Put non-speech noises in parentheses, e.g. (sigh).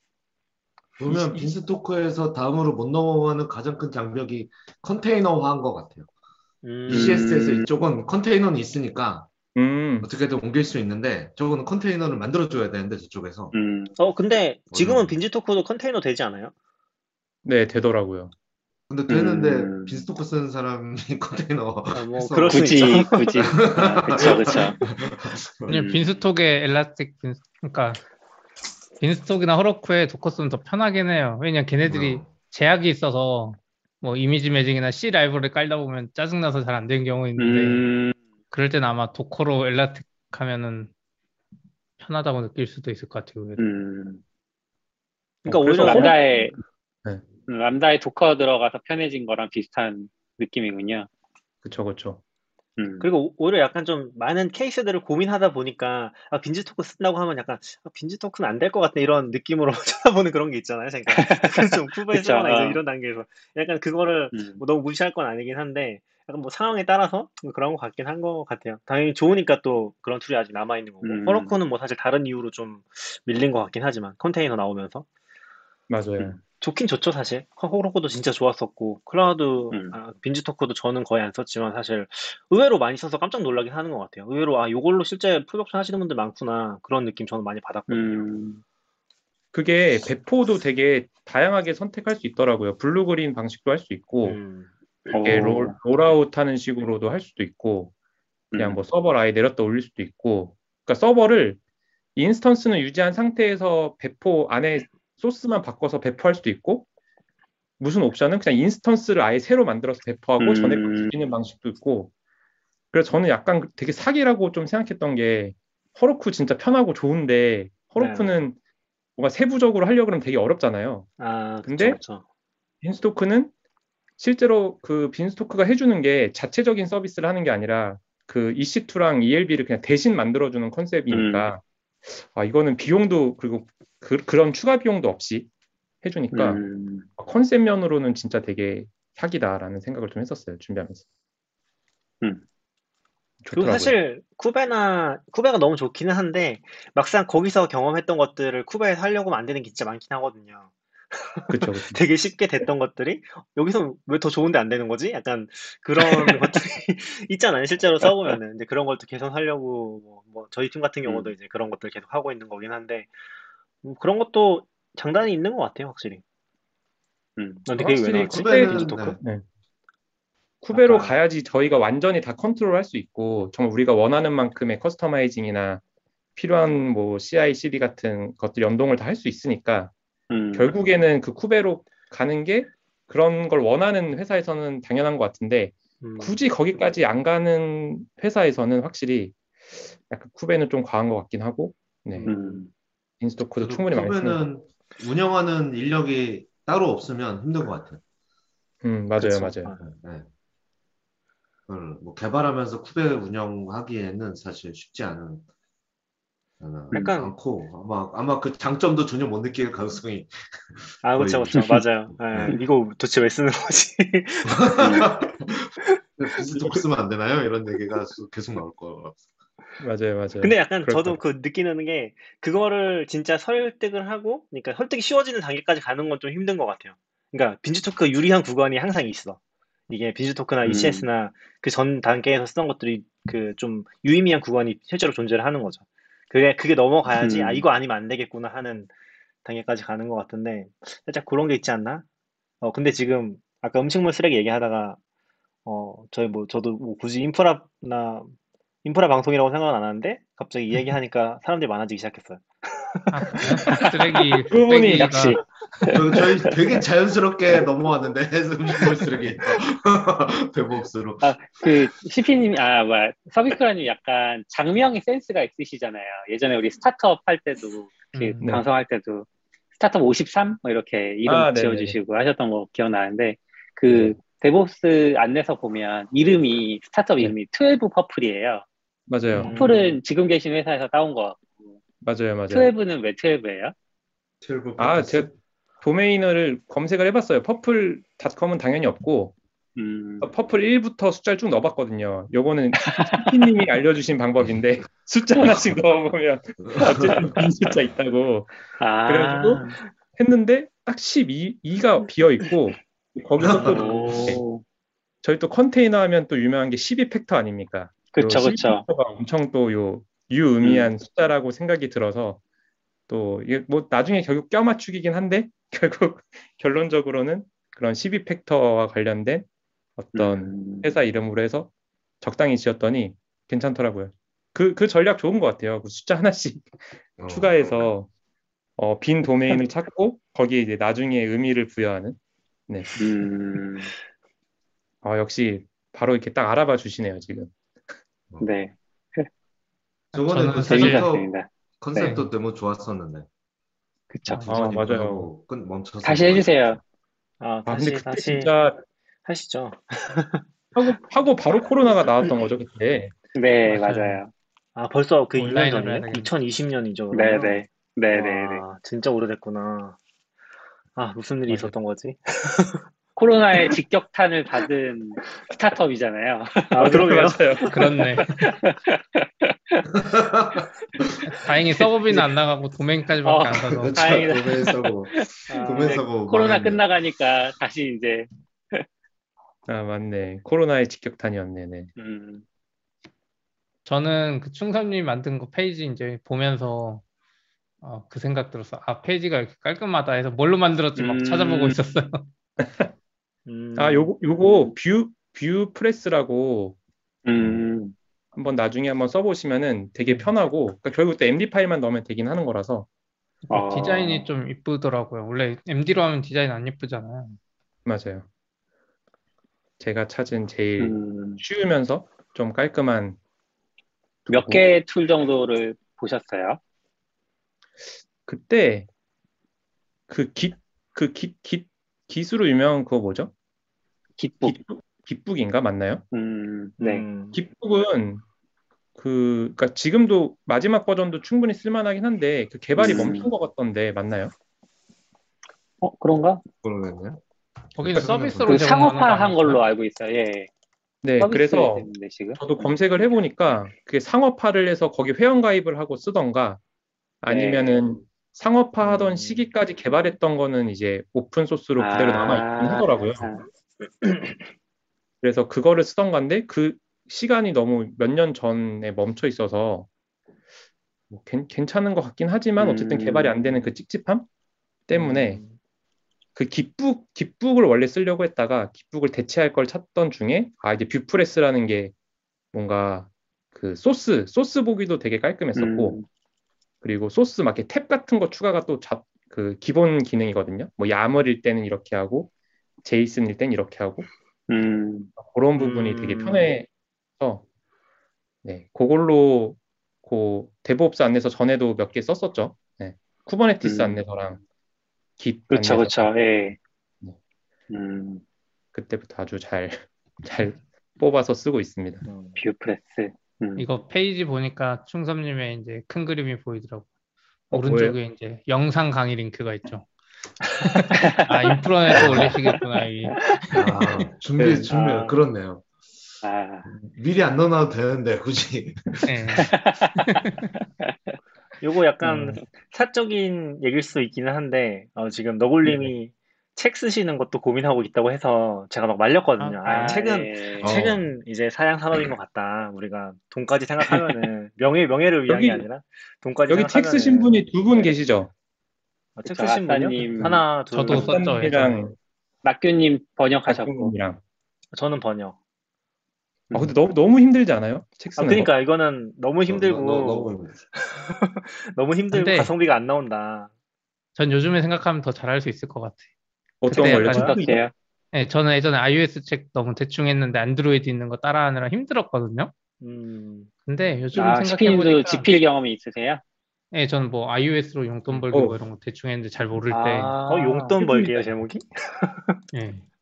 보면 빈스 토크에서 다음으로 못 넘어가는 가장 큰 장벽이 컨테이너화한 것 같아요. 음. ECS에서 이쪽은 컨테이너는 있으니까 음, 어떻게든 옮길 수 있는데 저거는 컨테이너를 만들어줘야 되는데 저쪽에서 음, 어, 근데 지금은 음. 빈지토크도 컨테이너 되지 않아요? 네, 되더라고요. 근데 되는데 음. 빈스토크 쓰는 사람이 (laughs) 컨테이너 어, 뭐 그럴 수 굳이, 있죠. 굳이. 아, 그쵸, (laughs) 그쵸. 왜냐면 음. 빈스톡에 엘라스틱 빈, 그러니까 빈스톡이나 허러크에 도커 쓰면 더 편하긴 해요. 왜냐면 걔네들이 어. 제약이 있어서 뭐 이미지 매징이나 C 라이브를 깔다 보면 짜증나서 잘 안 되는 경우 있는데 음, 그럴 땐 아마 도커로 엘라스틱 하면은 편하다고 느낄 수도 있을 것 같아요. 음. 그러니까 어, 오히려 람다에, 네. 음, 람다에 도커 들어가서 편해진 거랑 비슷한 느낌이군요. 그쵸, 그쵸. 음. 그리고 오- 오히려 약간 좀 많은 케이스들을 고민하다 보니까 아, 빈지토크 쓴다고 하면 약간 아, 빈지토크는 안될 것 같네 이런 느낌으로 (laughs) 쳐다보는 그런 게 있잖아요. (laughs) 그래서 좀 쿠버에 그쵸, 쓰거나 이제 어. 이런 단계에서 약간 그거를 음. 뭐 너무 무시할 건 아니긴 한데 약간 뭐 상황에 따라서 그런 것 같긴 한 것 같아요. 당연히 좋으니까 또 그런 툴이 아직 남아 있는 거고 음. 허러코는 뭐 사실 다른 이유로 좀 밀린 것 같긴 하지만 컨테이너 나오면서 맞아요. 음. 좋긴 좋죠 사실 허러코도 진짜 좋았었고 클라우드 음. 아, 빈지토크도 저는 거의 안 썼지만 사실 의외로 많이 써서 깜짝 놀라긴 하는 것 같아요. 의외로 아 이걸로 실제 풀옵션 하시는 분들 많구나 그런 느낌 저는 많이 받았거든요. 음. 그게 배포도 되게 다양하게 선택할 수 있더라고요. 블루 그린 방식도 할 수 있고, 음. 이게 오. 롤, 롤아웃 하는 식으로도 할 수도 있고, 그냥 음. 뭐 서버를 아예 내렸다 올릴 수도 있고, 그러니까 서버를 인스턴스는 유지한 상태에서 배포 안에 소스만 바꿔서 배포할 수도 있고, 무슨 옵션은 그냥 인스턴스를 아예 새로 만들어서 배포하고 전에 거 음. 줄이는 방식도 있고, 그래서 저는 약간 되게 사기라고 좀 생각했던 게 허로크 진짜 편하고 좋은데 허로크는 뭔가 세부적으로 하려고 그러면 되게 어렵잖아요. 아 근데 그쵸 그쵸. 빈스토크는 실제로 그 빈스토크가 해주는 게 자체적인 서비스를 하는 게 아니라 그 EC2랑 ELB를 그냥 대신 만들어주는 컨셉이니까 아 이거는 비용도 그리고 그, 런 추가 비용도 없이 해주니까 음. 컨셉 면으로는 진짜 되게 사기다라는 생각을 좀 했었어요 준비하면서. 음. 그리고 좋더라고요. 사실 쿠베나 쿠베가 너무 좋기는 한데 막상 거기서 경험했던 것들을 쿠베에서 하려고 만드는 게 진짜 많긴 하거든요. (laughs) 그쵸. 되게 쉽게 됐던 것들이 여기서 왜 더 좋은데 안 되는 거지? 약간 그런 (laughs) 것들이 있잖아요. 실제로 써보면은 근데 그런 걸또 개선하려고 뭐, 뭐 저희 팀 같은 경우도 음. 이제 그런 것들 계속 하고 있는 거긴 한데 음, 그런 것도 장단이 있는 것 같아요, 확실히. 음. 난 되게 왜 확실히 나왔지? 쿠베는- 빈지토크? 네. 쿠베로 아까- 가야지 저희가 완전히 다 컨트롤 할 수 있고 정말 우리가 원하는 만큼의 커스터마이징이나 필요한 뭐 CI/CD 같은 것들 연동을 다 할 수 있으니까 음. 결국에는 그 쿠베로 가는 게 그런 걸 원하는 회사에서는 당연한 것 같은데 음. 굳이 거기까지 안 가는 회사에서는 확실히 약간 쿠베는 좀 과한 것 같긴 하고 네. 음. 인스토크도 그리고 충분히 많이 쓰는 운영하는 인력이 따로 없으면 힘든 것 같아요. 음 맞아요 그쵸. 맞아요 네. 그걸 뭐 개발하면서 쿠베 운영하기에는 사실 쉽지 않은 약간- 않고 아마 아마 그 장점도 전혀 못 느낄 가능성이 아, 그쵸, 거의- 그쵸. 맞아요. 예, (laughs) 이거 도대체 왜 쓰는 거지? (laughs) 비스토크 쓰면 안 되나요? 이런 얘기가 계속 나올 거. 맞아요 맞아요 근데 약간 저도. 그 느끼는 게 그거를 진짜 설득을 하고 그러니까 설득이 쉬워지는 단계까지 가는 건 좀 힘든 것 같아요. 그러니까 빈지토크 유리한 구간이 항상 있어. 이게 빈지토크나 음. ECS나 그전 단계에서 쓰던 것들이 그 좀 유의미한 구간이 실제로 존재를 하는 거죠. 그게 그게 넘어가야지 음. 아 이거 아니면 안 되겠구나 하는 단계까지 가는 것 같은데 살짝 그런 게 있지 않나? 어 근데 지금 아까 음식물 쓰레기 얘기하다가 어 저희 뭐 저도 뭐 굳이 인프라나 인프라 방송이라고 생각은 안 하는데 갑자기 이 얘기 하니까 사람들이 많아지기 시작했어요. 아? 쓰레기 (laughs) 쓰레기가 역시 저- 저희 되게 자연스럽게 넘어왔는데 음식물 (laughs) 쓰레기 (laughs) 대목수로. 그 CP님이 아 뭐야 서비스라님 약간 장명의 센스가 있으시잖아요. 예전에 우리 스타트업 할 때도 그 음, 네. 방송할 때도 스타트업 53 뭐 이렇게 이름 아. 지어주시고 하셨던 거 기억나는데 그 네. 데보스 안내서 보면 이름이 스타트업 네. 이름이 12 퍼플이에요. 맞아요 음. 퍼플은 지금 계신 회사에서 따온 거. 맞아요 맞아요 12는 왜 12예요? 아, 제 도메인을 검색을 해봤어요. 퍼플닷컴은 당연히 없고 음, 퍼플 1부터 숫자를 쭉 넣어봤거든요. 요거는 피님이 (laughs) 알려주신 방법인데 (laughs) 숫자 하나씩 넣어보면 어쨌든 빈 숫자 있다고 아, 그래가지고 했는데 딱 12, 2가 비어 있고 거기서 또 오, 저희 또 컨테이너 하면 또 유명한 게 12팩터 아닙니까? 그쵸, 그쵸. 12팩터가 엄청 또 요 유의미한 숫자라고 생각이 들어서 또 이게 뭐 나중에 결국 껴맞추기긴 한데 (laughs) 결국 결론적으로는 그런 12 팩터와 관련된 어떤 음, 회사 이름으로 해서 적당히 지었더니 괜찮더라고요. 그, 그 전략 좋은 것 같아요. 그 숫자 하나씩 어. (laughs) 추가해서 어, 빈 도메인을 찾고 거기에 이제 나중에 의미를 부여하는. 네. 음, (laughs) 아, 역시 바로 이렇게 딱 알아봐 주시네요, 지금. 네, (laughs) 저번에 저는 그 사실- 센터 재밌었습니다. 컨셉도 너무 좋았었는데 그쵸. 아, 맞아요. 부진하고 끝 멈춰서 다시 해주세요. 아, 아, 다시, 근데 그때 다시 진짜 하시죠. (laughs) 하고, 하고 바로 코로나가 나왔던 거죠, 그때. 네, 맞아요. 맞아요. 아, 벌써 그 2년 온라인으로 해야 전이에요? 되겠네. 2020년이죠, 네? 네, 네, 네, 네. 와, 진짜 오래됐구나. 아, 무슨 일이 맞아요. 있었던 거지? (laughs) 코로나의 직격탄을 받은 스타트업이잖아요. 아, (laughs) 그러게요. 맞아요. 그렇네. (laughs) 다행히 서버비는 안 나가고 도메인까지밖에 어, 안 사서. 그렇죠. 다행이다. 도메인 아, 도메인 네, 사고 코로나. 끝나가니까 다시 이제 (laughs) 아, 맞네. 코로나의 직격탄이었네. 네. 음, 저는 그 충섭님 만든 거 페이지 이제 보면서 어, 그 생각 들었어. 아, 페이지가 이렇게 깔끔하다 해서 뭘로 만들었지 막 음. 찾아보고 있었어요. 음, 아, 요거, 요거 뷰, 뷰 프레스라고 음, 한번 나중에 한번 써보시면은 되게 편하고, 그러니까 결국 또 MD 파일만 넣으면 되긴 하는 거라서, 어, 디자인이 좀 이쁘더라고요. 원래 MD로 하면 디자인 안 이쁘잖아요. 맞아요. 제가 찾은 제일 음, 쉬우면서 좀 깔끔한 몇 개 툴 정도를 보셨어요? 그때 그 깃, 그 깃, 깃, 깃으로 유명한 그거 뭐죠? 깃북. 깃북, 깃북인가 맞나요? 음, 네. 음, 깃북은 그, 그러니까 지금도 마지막 버전도 충분히 쓸만하긴 한데 그 개발이 음. 멈춘 것 같던데 맞나요? 어, 그런가? 모르겠네요. 거기는 서비스로 그 상업화한? 걸로 알고 있어요. 예. 네, 서비스 그래서 됐는데 지금. 저도 검색을 해보니까 그게 상업화를 해서 거기 회원 가입을 하고 쓰던가 아니면은 상업화 하던 음. 시기까지 개발했던 거는 이제 오픈 소스로 그대로 아. 남아 있긴 하더라고요. 아, (clears throat) 그래서 그거를 쓰던 건데 그 시간이 너무 몇 년 전에 멈춰 있어서 뭐 괜, 괜찮은 것 같긴 하지만 어쨌든 음. 개발이 안 되는 그 찝찝함 때문에 음, 그 깃북 깃북을 원래 쓰려고 했다가 깃북을 대체할 걸 찾던 중에 아 이제 뷰프레스라는 게 뭔가 그 소스 소스 보기도 되게 깔끔했었고 음, 그리고 소스 막 이렇게 탭 같은 거 추가가 또그 기본 기능이거든요. 뭐 야머릴 때는 이렇게 하고 제이슨일 땐 이렇게 하고 음, 그런 부분이 되게 음. 편해서 네 그걸로 그 데브옵스 안내서 전에도 몇 개 썼었죠. 네. 쿠버네티스 음. 안내서랑 깃 그렇죠, 그렇죠. 예. 네. 음, 그때부터 아주 잘 잘 뽑아서 쓰고 있습니다. 음. 뷰프레스. 음. 이거 페이지 보니까 충섭님의 이제 큰 그림이 보이더라고. 어, 오른쪽에 이제 영상 강의 링크가 있죠. (laughs) 아, 인프라에서 올리시겠구나. 이. 아, 준비 준비 아. 그렇네요. 아, 미리 안 넣어놔도 되는데 굳이 네. (laughs) 요거 약간 음. 사적인 얘기일 수 있기는 한데, 어, 지금 너굴님이 책 쓰시는 것도 고민하고 있다고 해서 제가 막 말렸거든요. 아, 아, 책은, 예. 어. 책은 이제 사양 산업인 것 같다. 우리가 돈까지 생각하면은, (laughs) 명예, 명예를 위한 게 여기- 아니라, 돈까지 여기 책 생각하면은, 쓰신 분이 두 분 계시죠? 어, 책 쓰신 분이요? 아싸님. 하나, 둘, 저도 썼죠. 낙규님 번역하셨고. 저는 번역. 아 근데 너무 너무 힘들지 않아요? 책 아, 쓰는 거? 그러니까 이거는 너무 힘들고, 너, 너, 너무 (laughs) 너무 힘들고 근데- 가성비가 안 나온다. 전 요즘에 생각하면 더 잘할 수 있을 것 같아. 어떤 걸요? 해요? 네, 저는 예전에 iOS 책 너무 대충 했는데 안드로이드 있는 거 따라하느라 힘들었거든요. 음, 근데 요즘 아, 생각해보니까 지필 경험이 있으세요? 네, 저는 뭐 iOS로 용돈 벌기 어. 뭐 이런 거 대충 했는데 잘 모를 때 아, 어, 용돈. 벌기요, 제목이? 네.